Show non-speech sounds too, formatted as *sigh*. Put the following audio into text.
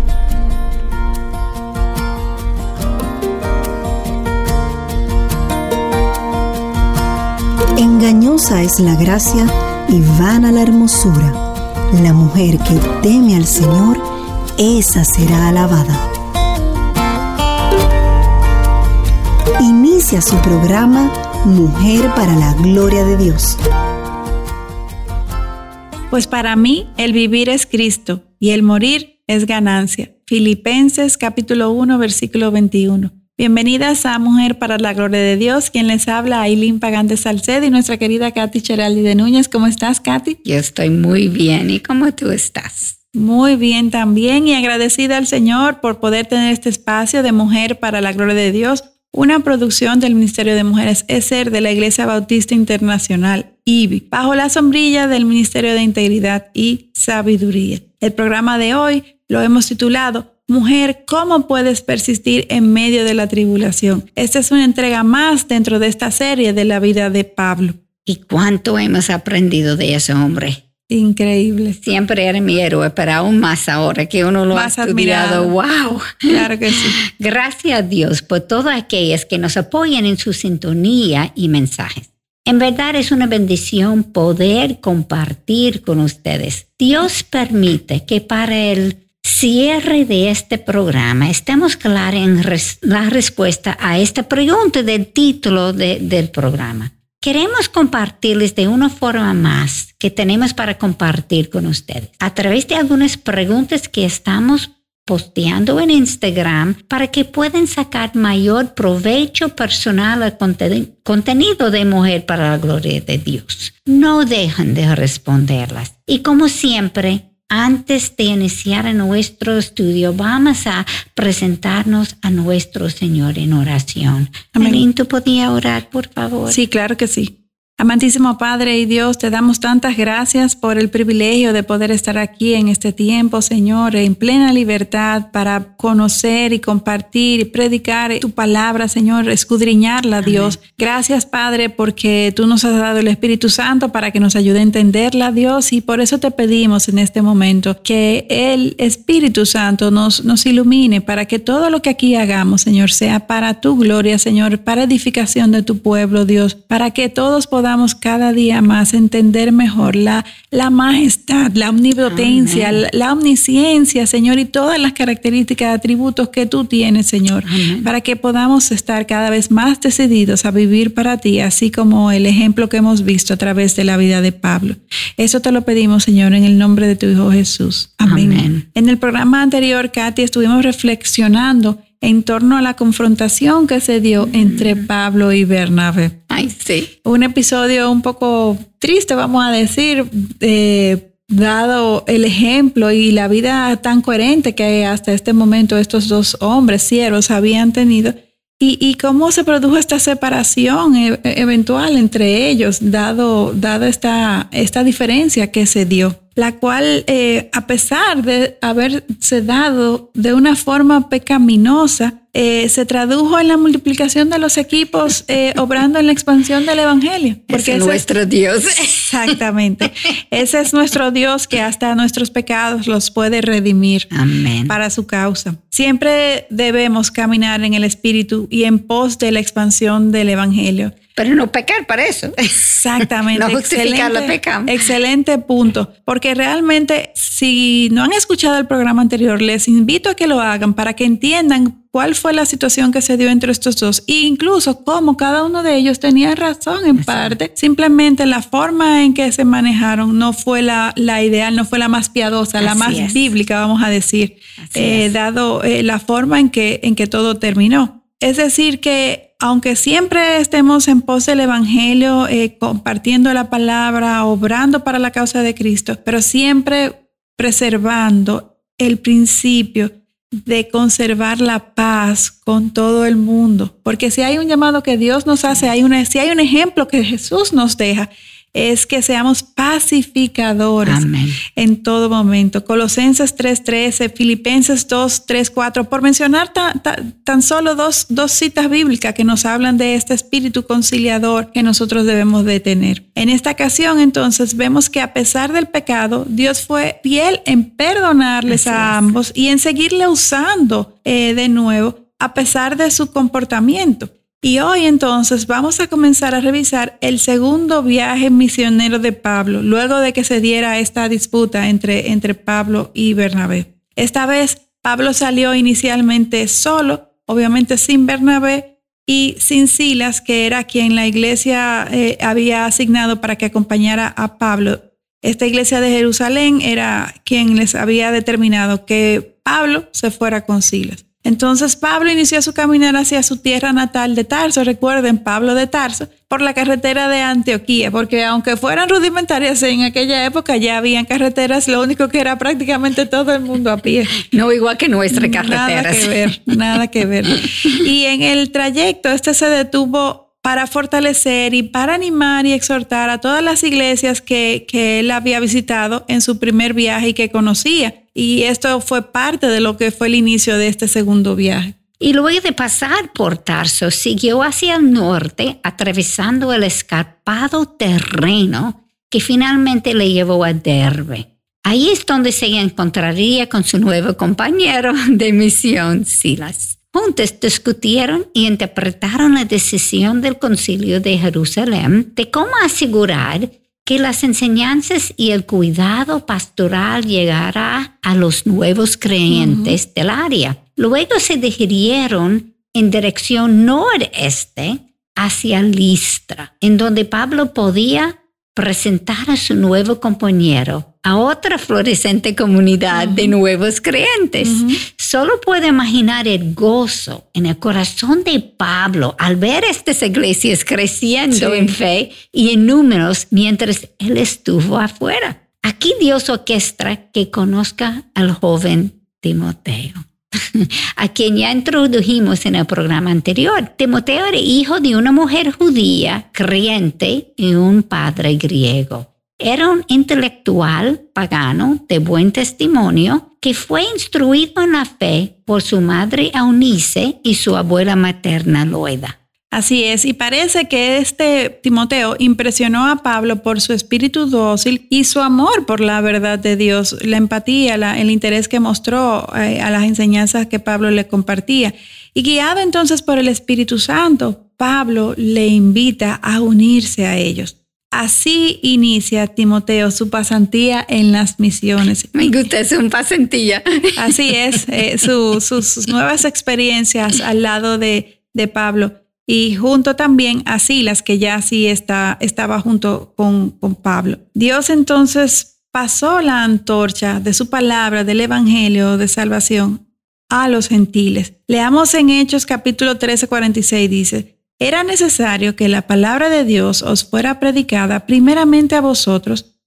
Engañosa es la gracia y vana la hermosura. La mujer que teme al Señor, esa será alabada. Inicia su programa Mujer para la Gloria de Dios. Pues para mí el vivir es Cristo y el morir es ganancia. Filipenses capítulo 1 versículo 21. Bienvenidas a Mujer para la Gloria de Dios. Quien les habla, Aileen Pagante Salcedo y nuestra querida Katy Cheraldi de Núñez. ¿Cómo estás, Katy? Yo estoy muy bien. ¿Y cómo tú estás? Muy bien también y agradecida al Señor por poder tener este espacio de Mujer para la Gloria de Dios, una producción del Ministerio de Mujeres ESER de la Iglesia Bautista Internacional, IBI, bajo la sombrilla del Ministerio de Integridad y Sabiduría. El programa de hoy lo hemos titulado Mujer, ¿cómo puedes persistir en medio de la tribulación? Esta es una entrega más dentro de esta serie de la vida de Pablo. ¿Y cuánto hemos aprendido de ese hombre? Increíble. Siempre era mi héroe, pero aún más ahora que uno lo ha estudiado. ¡Wow! Claro que sí. *laughs* Gracias a Dios por todas aquellas que nos apoyan en su sintonía y mensajes. En verdad es una bendición poder compartir con ustedes. Dios permite que para el cierre de este programa estemos claros en la respuesta a esta pregunta del título del programa. Queremos compartirles de una forma más que tenemos para compartir con ustedes a través de algunas preguntas que estamos posteando en Instagram para que puedan sacar mayor provecho personal al contenido de Mujer para la Gloria de Dios. No dejen de responderlas. Y como siempre, antes de iniciar nuestro estudio, vamos a presentarnos a nuestro Señor en oración. Amén. ¿tú podías orar, por favor? Sí, claro que sí. Amantísimo Padre y Dios, te damos tantas gracias por el privilegio de poder estar aquí en este tiempo, Señor, en plena libertad para conocer y compartir y predicar tu palabra, Señor, escudriñarla, Dios. Gracias, Padre, porque tú nos has dado el Espíritu Santo para que nos ayude a entenderla, Dios, y por eso te pedimos en este momento que el Espíritu Santo nos, nos ilumine para que todo lo que aquí hagamos, Señor, sea para tu gloria, Señor, para edificación de tu pueblo, Dios, para que todos podamos podamos cada día más entender mejor la, la majestad, la omnipotencia, la, omnisciencia, Señor, y todas las características, atributos que tú tienes, Señor, para que podamos estar cada vez más decididos a vivir para ti, así como el ejemplo que hemos visto a través de la vida de Pablo. Eso te lo pedimos, Señor, en el nombre de tu Hijo Jesús. Amén. En el programa anterior, Katy, estuvimos reflexionando en torno a la confrontación que se dio entre Pablo y Bernabé. Ay, sí. Un episodio un poco triste, vamos a decir, eh, dado el ejemplo y la vida tan coherente que hasta este momento estos dos hombres siervos habían tenido. Y, cómo se produjo esta separación e, eventual entre ellos, dado, dado esta, esta diferencia que se dio la cual, eh, a pesar de haberse dado de una forma pecaminosa, eh, se tradujo en la multiplicación de los equipos, eh, *laughs* obrando en la expansión del Evangelio. Porque es nuestro Dios. Exactamente. *laughs* ese es nuestro Dios que hasta nuestros pecados los puede redimir Amén. para su causa. Siempre debemos caminar en el Espíritu y en pos de la expansión del Evangelio. Pero no pecar para eso. Exactamente. *laughs* no justificar la pecado. Excelente punto. Porque realmente, si no han escuchado el programa anterior, les invito a que lo hagan para que entiendan cuál fue la situación que se dio entre estos dos e incluso cómo cada uno de ellos tenía razón en parte. Simplemente la forma en que se manejaron no fue la, la ideal, no fue la más piadosa, la más bíblica, vamos a decir, eh, dado eh, la forma en que, en que todo terminó. Es decir, que aunque siempre estemos en pos del Evangelio, eh, compartiendo la palabra, obrando para la causa de Cristo, pero siempre preservando el principio de conservar la paz con todo el mundo. Porque si hay un llamado que Dios nos hace, hay una, si hay un ejemplo que Jesús nos deja, es que seamos pacificadores Amén. en todo momento. Colosenses 3:13, Filipenses 2:3-4, por mencionar ta- ta- tan solo dos, dos citas bíblicas que nos hablan de este espíritu conciliador que nosotros debemos de tener. En esta ocasión, entonces, vemos que a pesar del pecado, Dios fue fiel en perdonarles Así a es. ambos y en seguirle usando eh, de nuevo a pesar de su comportamiento. Y hoy entonces vamos a comenzar a revisar el segundo viaje misionero de Pablo, luego de que se diera esta disputa entre, entre Pablo y Bernabé. Esta vez Pablo salió inicialmente solo, obviamente sin Bernabé y sin Silas, que era quien la iglesia eh, había asignado para que acompañara a Pablo. Esta iglesia de Jerusalén era quien les había determinado que Pablo se fuera con Silas. Entonces Pablo inició su caminar hacia su tierra natal de Tarso, recuerden, Pablo de Tarso, por la carretera de Antioquía, porque aunque fueran rudimentarias en aquella época ya habían carreteras, lo único que era prácticamente todo el mundo a pie. No igual que nuestra Nada carretera. que ver, nada que ver. Y en el trayecto este se detuvo para fortalecer y para animar y exhortar a todas las iglesias que, que él había visitado en su primer viaje y que conocía. Y esto fue parte de lo que fue el inicio de este segundo viaje. Y luego de pasar por Tarso, siguió hacia el norte, atravesando el escarpado terreno que finalmente le llevó a Derbe. Ahí es donde se encontraría con su nuevo compañero de misión, Silas. Juntos discutieron y interpretaron la decisión del concilio de Jerusalén de cómo asegurar que las enseñanzas y el cuidado pastoral llegará a los nuevos creyentes del área. Luego se dirigieron en dirección noreste hacia Listra, en donde Pablo podía presentar a su nuevo compañero a otra florescente comunidad de nuevos creyentes. Solo puedo imaginar el gozo en el corazón de Pablo al ver estas iglesias creciendo Sí. en fe y en números mientras él estuvo afuera. Aquí Dios orquestra que conozca al joven Timoteo *laughs* a quien ya introdujimos en el programa anterior. Timoteo era hijo de una mujer judía, creyente y un padre griego. Era un intelectual pagano de buen testimonio que fue instruido en la fe por su madre Eunice y su abuela materna Loida. Así es, y parece que este Timoteo impresionó a Pablo por su espíritu dócil y su amor por la verdad de Dios, la empatía, la- el interés que mostró eh, a las enseñanzas que Pablo le compartía. Y guiado entonces por el Espíritu Santo, Pablo le invita a unirse a ellos. Así inicia Timoteo su pasantía en las misiones. Me gusta, es un pasantilla. Así es, eh, su- sus, sus nuevas experiencias al lado de, de Pablo y junto también a Silas, que ya sí está, estaba junto con, con Pablo. Dios entonces pasó la antorcha de su palabra, del Evangelio de salvación a los gentiles. Leamos en Hechos capítulo 13, 46, dice, era necesario que la palabra de Dios os fuera predicada primeramente a vosotros,